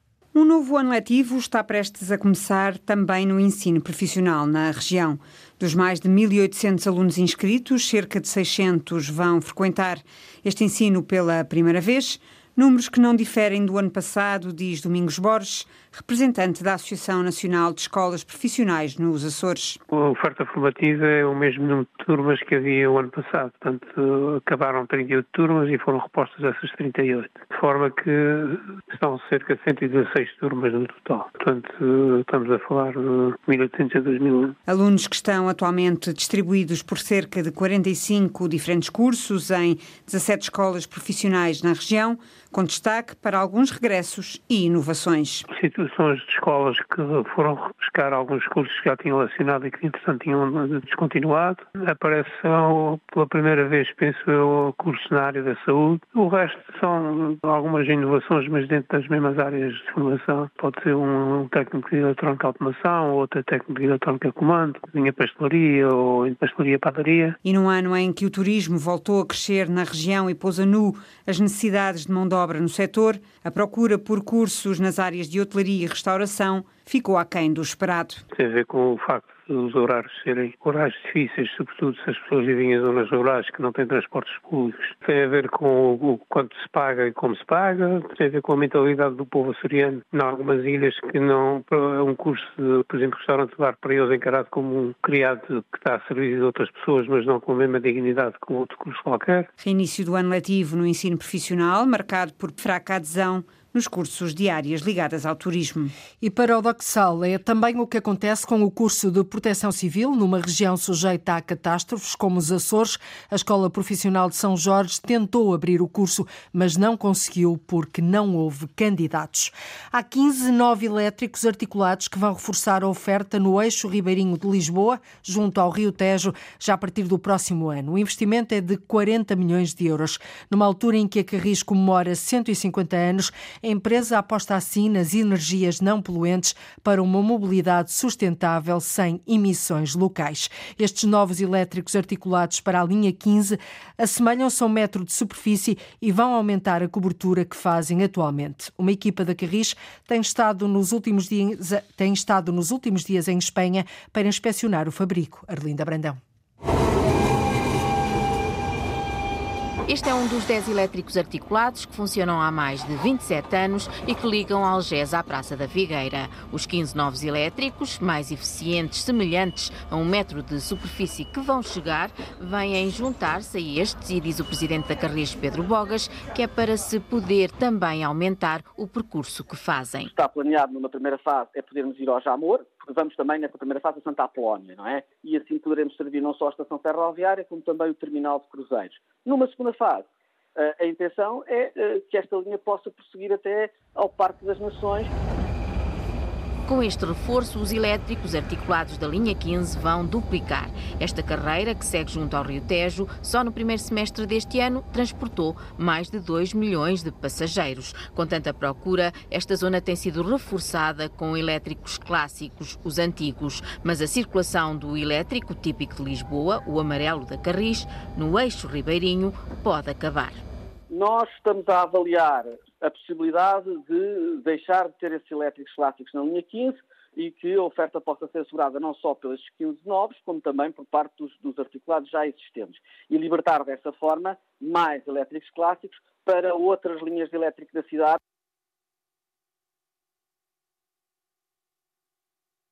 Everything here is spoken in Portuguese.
Um novo ano letivo está prestes a começar também no ensino profissional na região. Dos mais de 1.800 alunos inscritos, cerca de 600 vão frequentar este ensino pela primeira vez. Números que não diferem do ano passado, diz Domingos Borges, representante da Associação Nacional de Escolas Profissionais nos Açores. A oferta formativa é o mesmo número de turmas que havia o ano passado. Portanto, acabaram 38 turmas e foram repostas essas 38. De forma que estão cerca de 116 turmas no total. Portanto, estamos a falar de 1.800 a 2.000. Alunos que estão atualmente distribuídos por cerca de 45 diferentes cursos em 17 escolas profissionais na região, com destaque para alguns regressos e inovações. Situações de escolas que foram buscar alguns cursos que já tinham relacionado e que, entretanto, tinham descontinuado. Aparece pela primeira vez, penso eu, o curso na área da saúde. O resto são algumas inovações, mas dentro das mesmas áreas de formação. Pode ser um técnico de eletrónica automação, outra técnico de eletrónica comando, cozinha pastelaria ou pastelaria padaria. E num ano em que o turismo voltou a crescer na região e pôs a nu as necessidades de mão de obra no setor, a procura por cursos nas áreas de hotelaria e restauração ficou aquém do esperado. Tem a ver com o facto dos horários serem horários difíceis, sobretudo se as pessoas vivem em zonas rurais que não têm transportes públicos. Tem a ver com o quanto se paga e como se paga, tem a ver com a mentalidade do povo açoriano em algumas ilhas que não é um curso, de, por exemplo, restaurante bar para eles encarado como um criado que está a servir de outras pessoas, mas não com a mesma dignidade que outro curso qualquer. Reinício do ano letivo no ensino profissional, marcado por fraca adesão nos cursos de áreas ligadas ao turismo. E paradoxal é também o que acontece com o curso de Proteção Civil, numa região sujeita a catástrofes como os Açores. A Escola Profissional de São Jorge tentou abrir o curso, mas não conseguiu porque não houve candidatos. Há 15 nove elétricos articulados que vão reforçar a oferta no eixo ribeirinho de Lisboa, junto ao Rio Tejo, já a partir do próximo ano. O investimento é de 40 milhões de euros. Numa altura em que a Carris comemora 150 anos, a empresa aposta assim nas energias não poluentes para uma mobilidade sustentável sem emissões locais. Estes novos elétricos articulados para a linha 15 assemelham-se a um metro de superfície e vão aumentar a cobertura que fazem atualmente. Uma equipa da Carris tem estado nos últimos dias, tem estado nos últimos dias em Espanha para inspecionar o fabrico. Arlinda Brandão. Este é um dos 10 elétricos articulados que funcionam há mais de 27 anos e que ligam Algés à Praça da Figueira. Os 15 novos elétricos, mais eficientes, semelhantes a um metro de superfície que vão chegar, vêm juntar-se a estes e diz o presidente da Carris, Pedro Bogas, que é para se poder também aumentar o percurso que fazem. Está planeado numa primeira fase é podermos ir ao Jamor, vamos também nessa primeira fase a Santa Apolónia, não é? E assim poderemos servir não só a estação ferroviária, como também o terminal de cruzeiros. Numa segunda fase, eh, a intenção é eh, que esta linha possa prosseguir até ao Parque das Nações. Com este reforço, os elétricos articulados da linha 15 vão duplicar. Esta carreira, que segue junto ao Rio Tejo, só no primeiro semestre deste ano transportou mais de 2 milhões de passageiros. Com tanta procura, esta zona tem sido reforçada com elétricos clássicos, os antigos, mas a circulação do elétrico típico de Lisboa, o amarelo da Carris, no eixo ribeirinho, pode acabar. Nós estamos a avaliar a possibilidade de deixar de ter esses elétricos clássicos na linha 15 e que a oferta possa ser assegurada não só pelos 15 novos, como também por parte dos, dos articulados já existentes. E libertar dessa forma mais elétricos clássicos para outras linhas de elétrico da cidade.